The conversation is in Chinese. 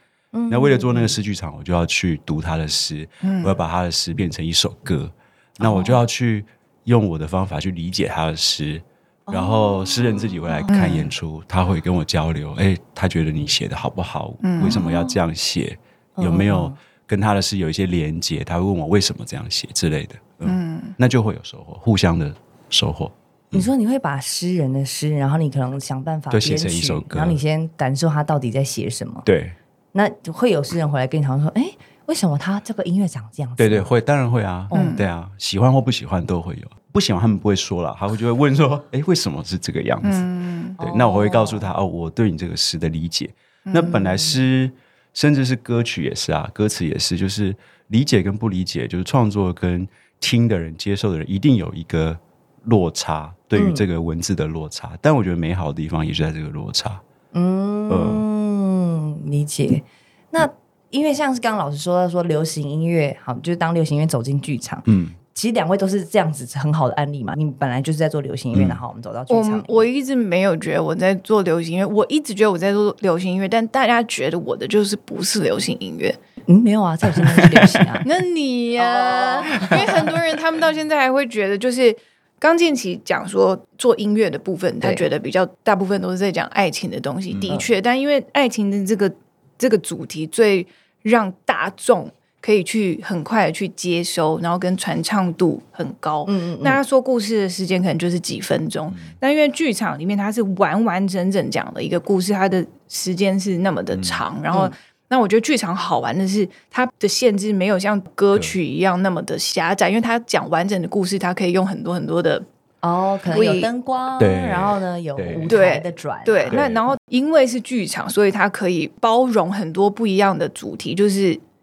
嗯那为了做那个诗剧场，我就要去读他的诗，我要把他的诗变成一首歌。那哦我就要去用我的方法去理解他的诗，然后诗人自己会来看演出，他会跟我交流，哎，他觉得你写的好不好？为什么要这样写？有没有跟他的诗有一些连接？他会问我为什么这样写之类的。嗯，那就会有收获，互相的收获。你说你会把诗人的诗，然后你可能想办法嗯对写编成一曲首歌然后你先感受他到底在写什么。对那会有诗人回来跟你讨论说，哎，为什么他这个音乐长这样子？对对，会当然会啊，嗯对啊，喜欢或不喜欢都会有。不喜欢他们不会说了，他会就会问说：“哎，为什么是这个样子？”嗯对哦，嗯那我会告诉他哦，我对你这个诗的理解。那本来诗，甚至是歌曲也是啊，歌词也是，就是理解跟不理解，就是创作跟听的人、接受的人，一定有一个落差，对于嗯这个文字的落差。但我觉得美好的地方也是在这个落差。嗯，理解。那因为像是刚刚老师说到说流行音乐，好，就是当流行音乐走进剧场，嗯，其实两位都是这样子很好的案例嘛。你本来就是在做流行嗯音乐，然后我们走到剧场我，我一直没有觉得我在做流行音乐，我一直觉得我在做流行音乐，但大家觉得我的就是不是流行音乐。。嗯，没有啊，在我身上是流行啊 那你呀、因为很多人他们到现在还会觉得，就是刚建奇讲说做音乐的部分，他对觉得比较大部分都是在讲爱情的东西，的确，但因为爱情的这个这个主题最让大众可以去很快的去接收，然后跟传唱度很高，嗯嗯嗯那他说故事的时间可能就是几分钟，但因为剧场里面它是完完整整讲了一个故事，它的时间是那么的嗯长，然后。那我觉得剧场好玩的是，它的限制没有像歌曲一样那么的狭窄，因为它讲完整的故事，它可以用很多很多的哦，可能有灯光，对然后呢有对舞台的转啊，对。那对然后因为是剧场，所以它可以包容很多不一样的主题，就是